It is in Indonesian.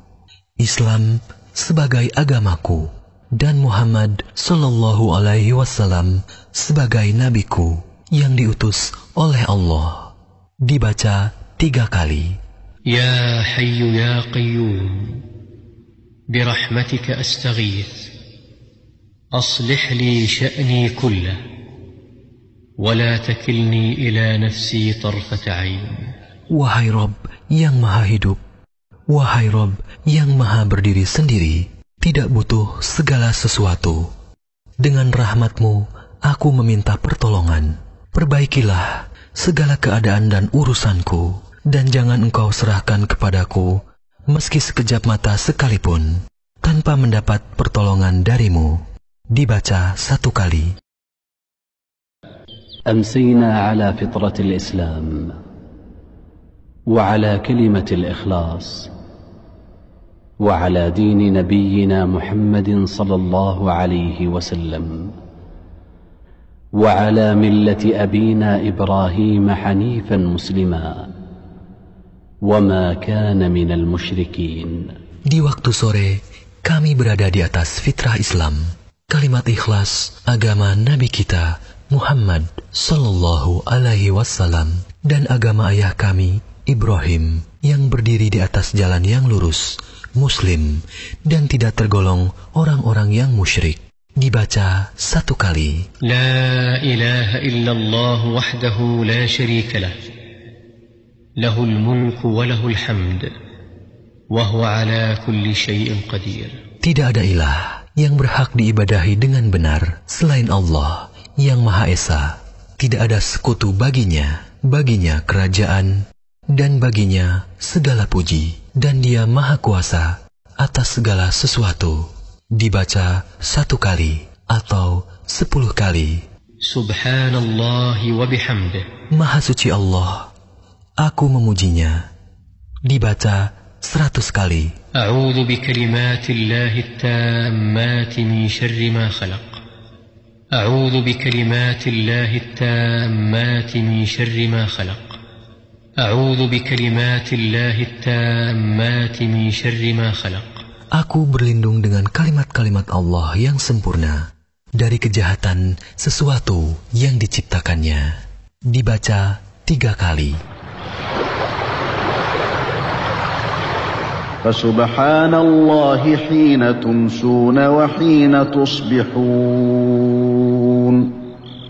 Islam sebagai agamaku, dan Muhammad Sallallahu Alaihi Wasallam sebagai nabiku yang diutus oleh Allah. Dibaca tiga kali. Ya Hayyu Ya Qayyum, برحمتك أستغيث أصلح لي شأني كله ولا تكلني إلى نفسي طرفة عين Wahai رب yang maha hidup, wahai Rob yang maha berdiri sendiri, tidak butuh segala sesuatu. Dengan rahmatmu, aku meminta pertolongan. Perbaikilah segala keadaan dan urusanku, dan jangan engkau serahkan kepadaku, meski sekejap mata sekalipun, tanpa mendapat pertolongan darimu. Dibaca satu kali. أمسينا على فطرة الإسلام وعلى كلمة الإخلاص وعلى دين نبينا محمد صلى الله عليه وسلم وعلى ملة أبينا إبراهيم حنيفا مسلما وما كان من المشركين Di waktu sore, kami berada di atas fitrah Islam. Kalimat ikhlas agama Nabi kita Muhammad Sallallahu Alaihi Wasallam dan agama ayah kami Ibrahim yang berdiri di atas jalan yang lurus, Muslim, dan tidak tergolong orang-orang yang musyrik. Dibaca satu kali. La ilaha illallah wahdahu la syarika lah. Lahul mulku wa hamd. Wahu ala kulli syai'in qadir. Tidak ada ilah yang berhak diibadahi dengan benar selain Allah yang Maha Esa. Tidak ada sekutu baginya, baginya kerajaan, dan baginya segala puji, dan dia Maha Kuasa atas segala sesuatu. Dibaca satu kali atau sepuluh kali. Subhanallah wa bihamdih. Maha suci Allah, aku memujinya. Dibaca seratus kali. A'udhu bi kalimatillahi tammati min syarri ma khalaq. A'udhu bi kalimatillahi التامات min syarri ma khalaq. أعوذ بكلمات الله التامات من شر ما خلق Aku berlindung dengan kalimat-kalimat Allah yang sempurna dari kejahatan sesuatu yang diciptakannya. Dibaca tiga kali. فسبحان الله حين تمسون وحين تصبحون.